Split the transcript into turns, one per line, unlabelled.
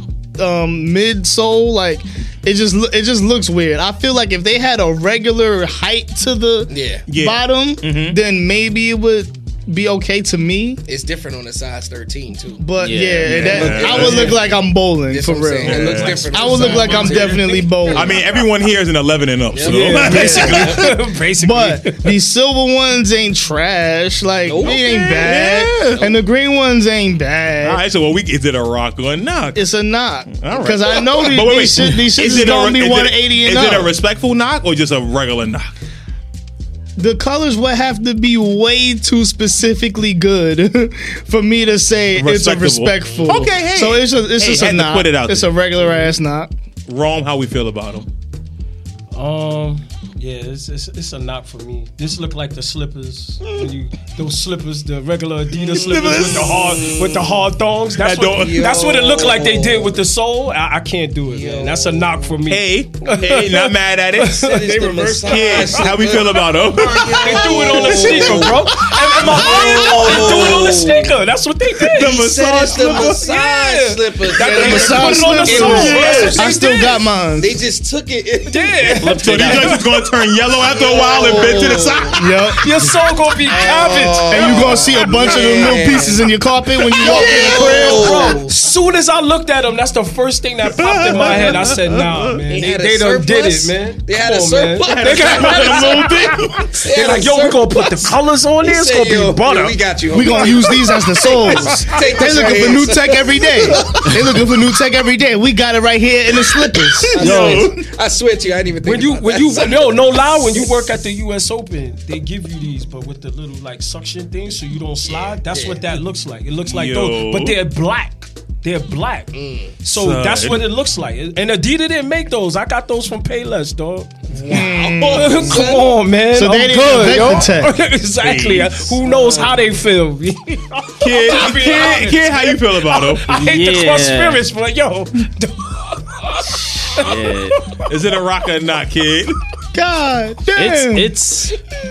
yeah.
um, midsole, like It just loo- it just looks weird. I feel like if they had a regular height to the
Yeah.
Yeah. Mm-hmm.
bottom, then maybe it would be okay to me.
It's different on a size 13 too.
But
Yeah.
yeah, that,
Yeah.
I would look like I'm bowling
That's
for
what I'm
real.
saying. It looks different.
I
on
would
the
look like I'm
size.
definitely bowling.
I mean, everyone here is an 11 and up, so basically.
Basically,
But the silver ones ain't trash. Like
Nope.
they ain't bad, and the green ones ain't bad.
All right, so what we is it a rock or a knock?
It's a knock
All right.
because I know these,
But wait, wait.
these shit, these shit
Is
is,
it a-
gonna
is
be
it-
180 and
Is
up.
it a respectful knock or just a regular knock?
the colors would have to be way too specifically good for me to say it's a
Respectable.
respectful.
Okay, hey.
so it's a, it's
Hey,
just a
had to
knock.
put it out
it's
there.
a regular ass knock.
Rome, how we feel about him?
Um, yeah, it's, it's it's a knock for me. This look like the slippers. When you those slippers, the regular Adidas slippers with the hard with the hard thongs. That's
That
what
don't-
that's what it looked like they did with the sole. I, I can't do it, man. That's a knock for me.
Hey, hey, not mad at it.
It's the massage.
Yes, how we feel about him?
They threw it on the sneaker, bro. Am, am I lying? They threw it on the sneaker. That's what they did.
The
He said it's the
massage
massage slippers.
That-
They-
they
massage
put it on the sole.
slippers.
That's what
Yes.
they
I still
did.
got mine.
They just took it.
Yeah.
So these joints is gonna turn yellow after a while and bend to
Oh.
the side.
Yep.
Your soul gonna be cabbage.
Oh.
And you gonna see a bunch of them little pieces in your carpet when you walk in the crib.
Bro,
Soon as I looked at them, that's the first thing that popped in my head. I said, Nah, man, they,
had a
they done did it,
surplus?
man.
They
Come
had a
on, man.
surplus?
They got They're like, yo, we gonna put the colors on
He
this. It's
said,
gonna be
yo,
butter.
yo, We got you.
We gonna use these as the soles.
Take
They
this right
looking for
here.
new tech every day. They looking for new tech every day. We got it right here in the slippers.
Yo,
I swear to you, I didn't even think
when you
about
when
that.
you no no lie when you work at the U.S. Open they give you these but with the little like suction thing so you don't slide that's what that looks like it looks like
Yo.
those
Mm.
but they're black they're black so
Son.
that's what it looks like and Adidas didn't make those I got those from Payless dog come on man
So they
I'm
didn't
good,
invent
yo.
the tech.
exactly who knows how they feel kid
kid, kid, kid, how you feel about him?
I hate the
Yeah.
cross spirits but yo
Yeah.
Is it a rock or not, kid?
God damn.
It's it's